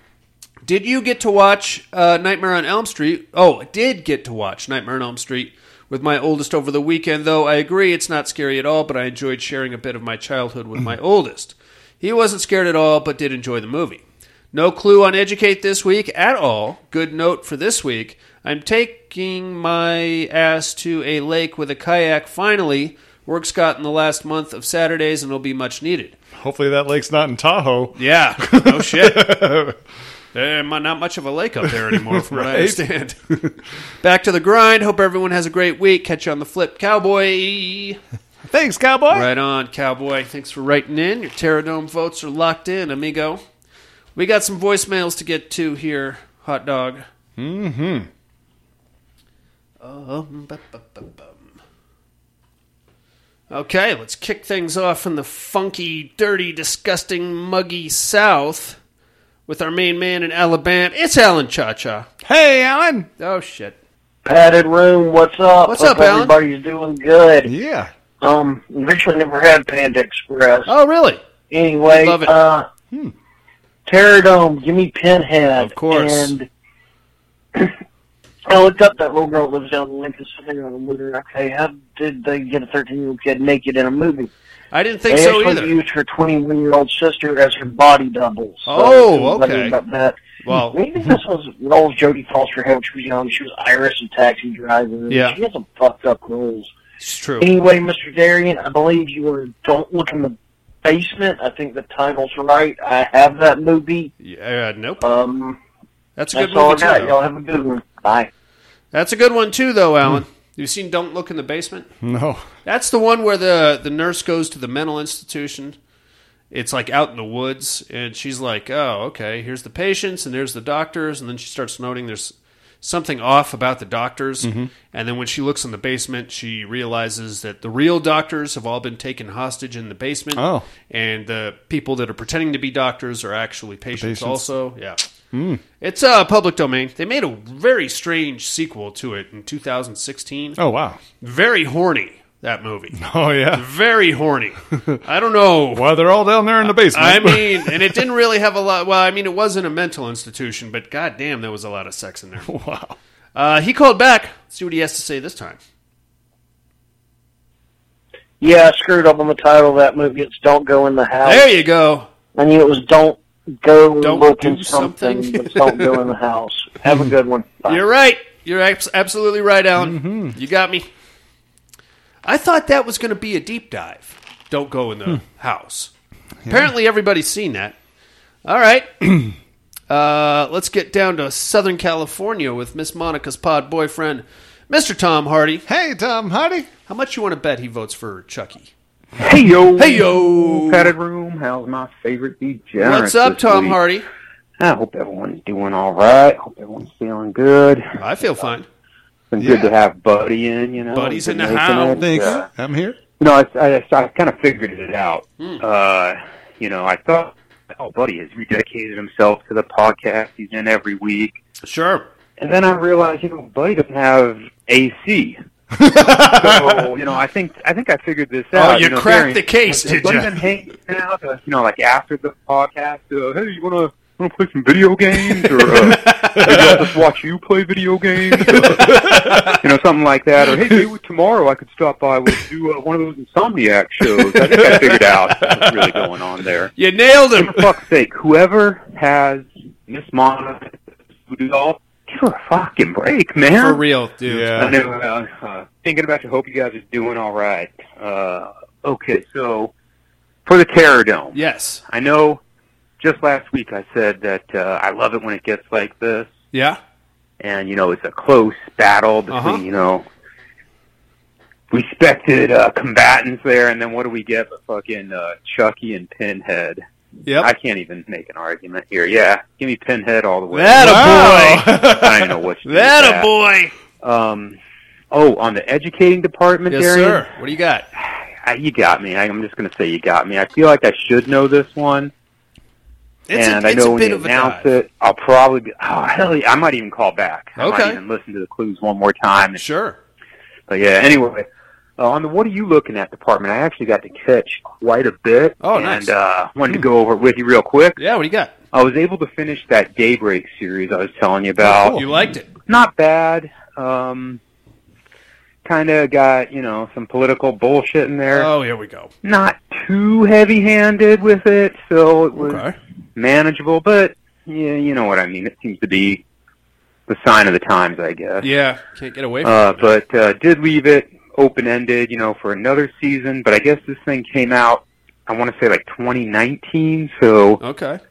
Did you get to watch uh, Nightmare on Elm Street? Oh, I did get to watch Nightmare on Elm Street with my oldest over the weekend, though I agree it's not scary at all, but I enjoyed sharing a bit of my childhood with my oldest. He wasn't scared at all, but did enjoy the movie. No clue on Educate this week at all. Good note for this week. I'm taking my ass to a lake with a kayak finally. Work's gotten the last month of Saturdays and will be much needed. hopefully that lake's not in Tahoe. Yeah. No shit. Eh, mu- not much of a lake up there anymore, from what I understand. Back to the grind. Hope everyone has a great week. Catch you on the flip, cowboy. Thanks, cowboy. Right on, cowboy. Thanks for writing in. Your Terradome votes are locked in, amigo. We got some voicemails to get to here, hot dog. Mm-hmm. Um, bu- bu- bu- bum. Okay, let's kick things off in the funky, dirty, disgusting, muggy South with our main man in Alabama. It's Alan Cha Cha. Hey, Alan. Oh shit. Padded room, what's up? What's Hope up, Alan? Everybody's doing good. Yeah. Um, I've actually never had Panda Express. Oh really? anyway, love it. Hmm. uh, Pterodome, give me Pinhead. Of course. And I looked up that little girl that lives down in Lincoln Center and wondered, okay, how did they get a 13 year old kid naked in a movie? I didn't think They so actually either. used her 21 year old sister as her body double. So Oh, if you wonder okay. About that. Well, Maybe this was the role of Jodie Foster had when she was young. She was Irish and taxi driver. Yeah. She had some fucked up roles. it's true. Anyway, Mr. Darian, I believe you were Don't Look in the Basement. I think the title's right. I have that movie. Yeah, uh, nope. Um, That's a good that's all I movie too. got. though. Y'all have a good one. Bye. That's a good one too, though, Alan. You've seen "Don't Look in the Basement." No. That's the one where the the nurse goes to the mental institution. It's like out in the woods, and she's like, "Oh, okay. Here's the patients, and there's the doctors." And then she starts noting there's something off about the doctors. Mm-hmm. And then when she looks in the basement, she realizes that the real doctors have all been taken hostage in the basement. Oh. And the people that are pretending to be doctors are actually patients, patients. Hmm. also. Yeah. It's uh, public domain. They made a very strange sequel to it in 2016. Oh wow. Very horny, that movie. Oh yeah. Very horny. I don't know. Well, they're all down there in the basement. I mean, and it didn't really have a lot. Well, I mean, it wasn't a mental institution, but goddamn, there was a lot of sex in there. wow. Uh, he called back. Let's see what he has to say this time. Yeah, I screwed up on the title of that movie. It's Don't Go in the House. There you go. I knew it was Don't Go Don't Looking do Something, something. but Don't Go in the House. Have a good one. Bye. You're right. You're abs- absolutely right, Alan. You got me. I thought that was going to be a deep dive. Don't go in the house. Apparently, everybody's seen that. All right. uh, let's get down to Southern California with Miss Monica's pod boyfriend, Mr. Tom Hardy. Hey, Tom Hardy. How much you want to bet he votes for Chucky? Hey yo, Hey, yo. padded room. How's my favorite degenerate? What's up, this Tom week? Hardy? I hope everyone's doing all right. Hope everyone's feeling good. It's I feel fine. been Yeah. good to have Buddy in. You know, Buddy's in the Making house. it, Thank uh, you. I'm here. No, I, I, I kind of figured it out. Hmm. Uh, you know, I thought, oh, buddy has rededicated himself to the podcast. He's in every week, Sure. and then I realized, you know, buddy doesn't have AC. Oh. so you know, I think I think I figured this out. oh, you, know, cracked very- the case, did Buddy you? been hanging out, uh, you know, like after the podcast. Uh, hey, you wanna wanna play some video games, or uh, maybe I'll just watch you play video games, uh, you know, something like that. Or hey, maybe tomorrow I could stop by. We'll do uh, one of those Insomniac shows. I think I figured out what's really going on there. You nailed For him. fuck's sake, whoever has Miss Monica, who all, give her a fucking break, man. For real, dude. I Yeah. know. Uh, uh, thinking about you. Hope you guys are doing all right. Uh, okay, so for the Terror Dome, Yes. I know. Just last week, I said that uh, I love it when it gets like this, Yeah. and you know, it's a close battle between Uh-huh. you know respected uh, combatants there, and then what do we get? But fucking uh, Chucky and Pinhead. Yep. I can't even make an argument here. Yeah, give me Pinhead all the way. That a boy. I don't even know what. to do with That a boy. um, oh, on the educating department, Yes, Darian? sir. What do you got? I, you got me. I, I'm just going to say you got me. I feel like I should know this one, It's and a, I it's know a when bit you of a announce dive. it, I'll probably be. Oh, hell yeah! I might even call back. I Okay. might even listen to the clues one more time. Sure. But yeah. Anyway, uh, on the what are you looking at department? I actually got to catch quite a bit. Oh, and, nice. uh, wanted to go over it with you real quick. Yeah. What do you got? I was able to finish that Daybreak series I was telling you about. You liked it. not bad. Um, kind of got you know some political bullshit in there. Oh, here we go. not too heavy-handed with it, so it was Okay. manageable. But yeah, you know what I mean. It seems to be the sign of the times, I guess. Yeah. Can't get away from. Uh, but uh, did leave it open-ended, you know, for another season. But I guess this thing came out. I want to say like 2019, so Okay.